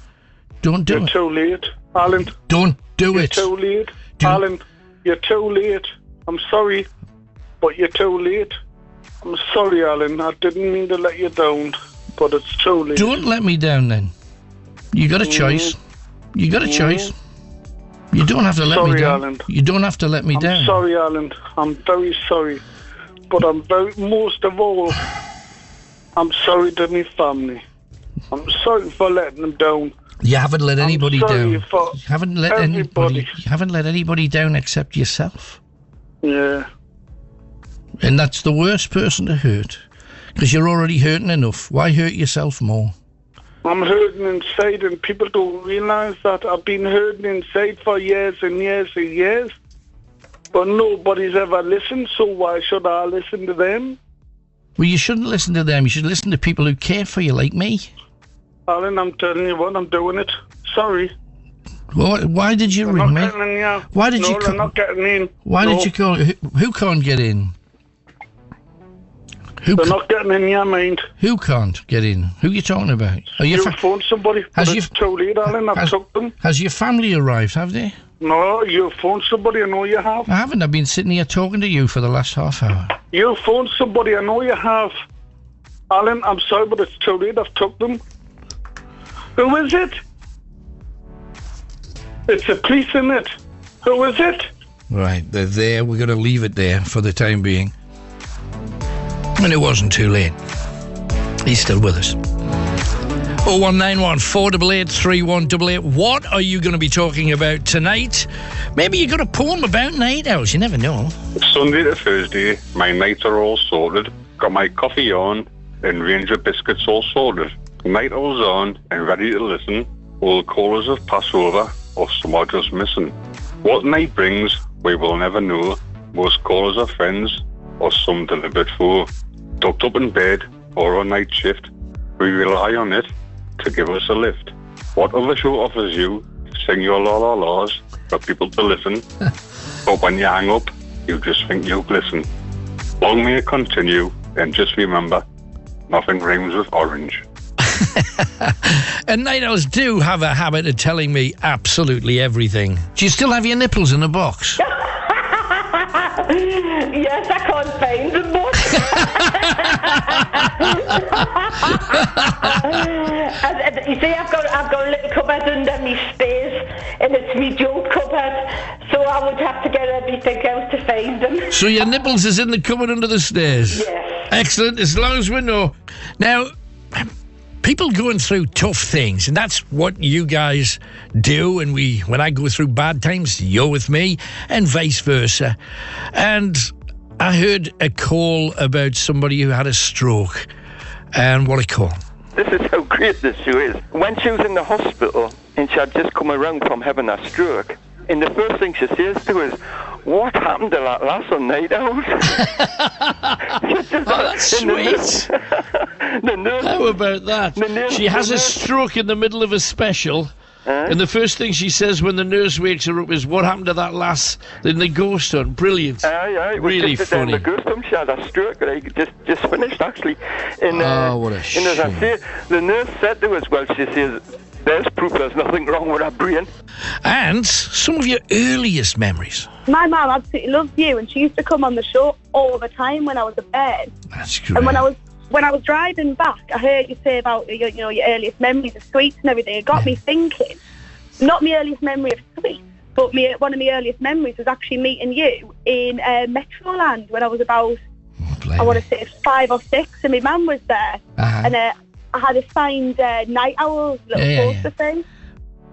Don't do You're it. too late. Alan, Don't do you're it. too late. Do- Alan, you're too late. I'm sorry, but you're too late. I'm sorry, Alan. I didn't mean to let you down, but it's too late. Don't let me down then. You got a mm. choice. You got a mm. choice. You don't have to let me Sorry, down. Alan. You don't have to let me I'm down. sorry, Alan. I'm very sorry. But I'm very, most of all, I'm sorry to my family. I'm sorry for letting them down. You haven't let anybody down. You haven't let anybody. You haven't let anybody down except yourself, Yeah. and that's the worst person to hurt, because you're already hurting enough. Why hurt yourself more? I'm hurting inside, and people don't realise that I've been hurting inside for years and years and years. But nobody's ever listened, so why should I listen to them? Well, you shouldn't listen to them. You should listen to people who care for you, like me. Alan, I'm telling you what, I'm doing it. Sorry. Why, why did you I'm ring not me? getting in here. Why did no, you come- not getting in. Why No, did you call? Who, who can't get in? Who They're ca- not getting in your mind. who can't get in? Who are you talking about? Are you You fa- phoned somebody, Has you- it's too late, Alan. I've has- took them. has your family arrived? Have they? No, you phoned somebody, I know you have. I haven't. I've been sitting here talking to you for the last half hour. You phoned somebody, I know you have. Alan, I'm sorry, but it's too late. I've took them. Who is it? It's the police, in it? Who is it? Right, they're there. We're going to leave it there for the time being. And it wasn't too late. He's still with us. 0191 488 3188. What are you going to be talking about tonight? Maybe you got a poem about night owls. You never know. Sunday to Thursday, my nights are all sorted. Got my coffee on and range of biscuits all sorted. Night owls on and ready to listen. All the callers have passed over or some are just missing. What night brings, we will never know. Most callers are friends or some deliberate foe. Tucked up in bed or on night shift, we rely on it to give us a lift. What other show offers you? Sing your la la la's for people to listen. But when you hang up, you just think you'll glisten. Long may it continue, and just remember, nothing rings with orange. And night owls do have a habit of telling me absolutely everything. Do you still have your nipples in a box? yes, I can't find them, you see, I've got I've got a little cupboard under me stairs, and it's me joke cupboard, so I would have to get everything else to find them. So your nipples is in the cupboard under the stairs? Yes. Excellent, as long as we know. Now, people going through tough things, and that's what you guys do. And we, when I go through bad times, you're with me, and vice versa. And I heard a call about somebody who had a stroke. And what a call. This is how great this show is. When she was in the hospital and she had just come around from having a stroke, and the first thing she says to us, "What happened to that lass on night out?" Oh, that's And the sweet. the nurse, How about that? Nurse- She has a stroke in the middle of a special. And the first thing she says when the nurse wakes her up is, What happened to that lass in the ghost hunt? Brilliant. Aye, aye, Really just funny. the ghost home. She had a stroke, like, just just finished actually. And, uh, Oh, what a And as shame. I say, the nurse said to us, well, she says, "There's proof there's nothing wrong with her brain." And some of your earliest memories. My mum absolutely loves you, and she used to come on the show all the time when I was a bed. That's great. And when I was when I was driving back, I heard you say about your, you know your earliest memories of sweets and everything. It got me thinking. Not my earliest memory of sweets, but me, one of my earliest memories was actually meeting you in uh, Metroland when I was about, I want to say five or six, and my mum was there, Uh-huh. and uh, I had a signed uh, Night Owls little Yeah, yeah, poster thing.